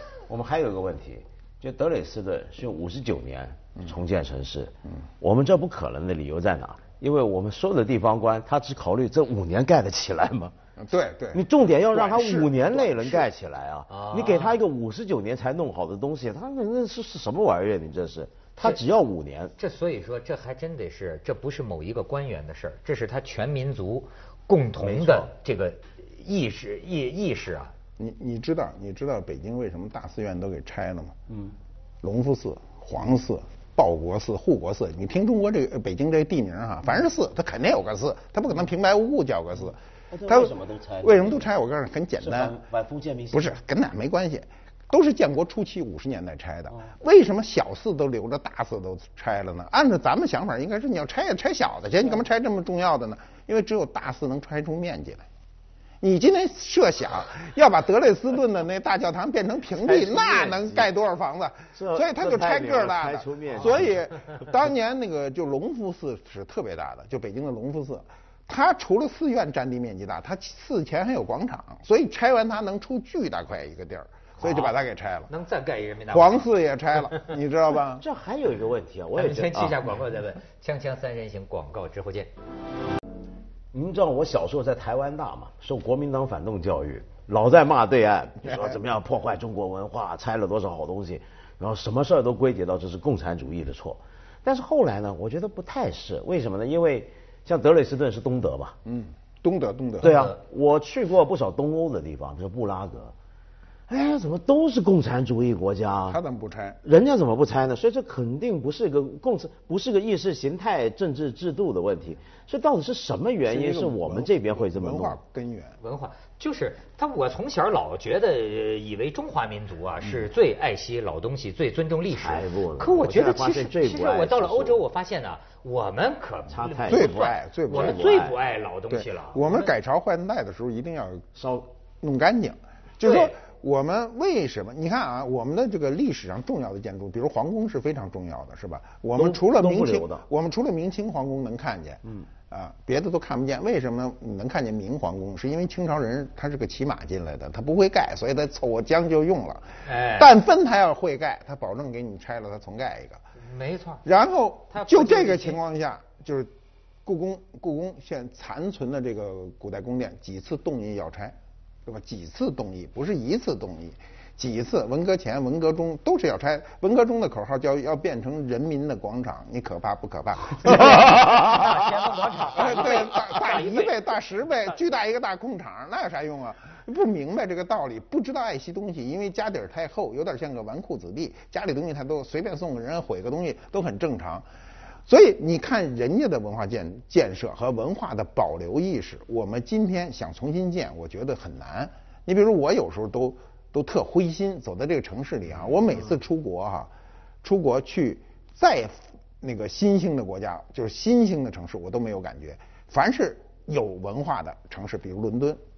我们还有一个问题，就德累斯顿是用五十九年重建城市，嗯我们这不可能的理由在哪？因为我们所有的地方官，他只考虑这五年盖得起来吗？嗯对对。你重点要让他短视五年内能盖起来啊啊！你给他一个五十九年才弄好的东西，他那那是是什么玩意儿？啊你这是，他只要五年。这所以说这还真得是，这不是某一个官员的事儿，这是他全民族共同的这个意识意意识啊。你你知道你知道北京为什么大寺院都给拆了吗？嗯，隆福寺、皇寺、报国寺、护国寺，你听中国这个呃北京这个地名哈、凡是寺，它肯定有个寺，它不可能平白无故叫个寺哎这。它为什么都拆为什么都拆？我告诉你，很简单是，反反封建迷信不是跟那没关系，都是建国初期五十年代拆哦的。为什么小寺都留着，大寺都拆了呢？按照咱们想法，应该是你要拆也拆小的去，你干嘛拆这么重要的呢？因为只有大寺能拆出面积来。你今天设想要把德累斯顿的那大教堂变成平地，那能盖多少房子？这所以他就拆个儿大这太牛了拆除面的。积所以当年那个就隆福寺是特别大的，就北京的隆福寺，它除了寺院占地面积大，它寺前还有广场，所以拆完它能出巨大块一个地儿，哦所以就把它给拆了。能再盖一人民大皇寺也拆了，你知道吧？这还有一个问题啊，我我也们觉得先去一下啊，广告再问。锵锵三人行广告直播间。您知道我小时候在台湾大嘛，受国民党反动教育，老在骂对岸，就说怎么样破坏中国文化，拆了多少好东西，然后什么事儿都归结到这是共产主义的错。但是后来呢，我觉得不太是，为什么呢？因为像德累斯顿是东德嘛，嗯，东德，东德。对啊，我去过不少东欧的地方，比如布拉格，哎，怎么都是共产主义国家？他怎么不拆？人家怎么不拆呢？所以这肯定不是个共产，不是个意识形态政治制度的问题。所以到底是什么原因，是一个是我们文这边会这么文弄？化根源。文化就是他，我从小老觉得呃以为中华民族啊是最爱惜老东西、最尊重历史哎嗯不。可我觉得我现在发其现实最其不实爱我到了就是欧洲，我发现呢，我们可差太不多最不爱最不我爱们最不最爱不爱老东对西了。我们改朝换代的时候一定要稍弄干净，就是说对我们为什么？你看啊，我们的这个历史上重要的建筑，比如皇宫是非常重要的，是吧？我们东除了东明不留清的，我们除了明清皇宫能看见，嗯，啊，别的都看不见。为什么呢？你能看见明皇宫，是因为清朝人他是个骑马进来的，他不会盖，所以他凑合将就用了。哎但凡他要会盖，他保证给你拆了，他重盖一个。没错。然后它就不就这一个些情况下，就是故宫故宫现残存的这个古代宫殿几次动议要拆，对吧？几次动议，不是一次动议，几次文革前、文革中都是要拆。文革中的口号叫要变成人民的广场，你可怕不可怕？ 啊大前锋广场 大一对倍，大大大一一倍倍、大十倍，巨大一个大空场，那有啥用啊？不明白这个道理，不知道爱惜东西，因为家底儿太厚，有点像个纨绔子弟，家里东西太多，随便送个人毁个东西都很正常。所以你看人家的文化建建设和文化的保留意识，我们今天想重新建，我觉得很难。你比如我有时候都都特灰心，走在这个城市里啊，我每次出国哈、出国去再那个新兴的国家，就是新兴的城市，我都没有感觉。凡是有文化的城市，比如伦敦，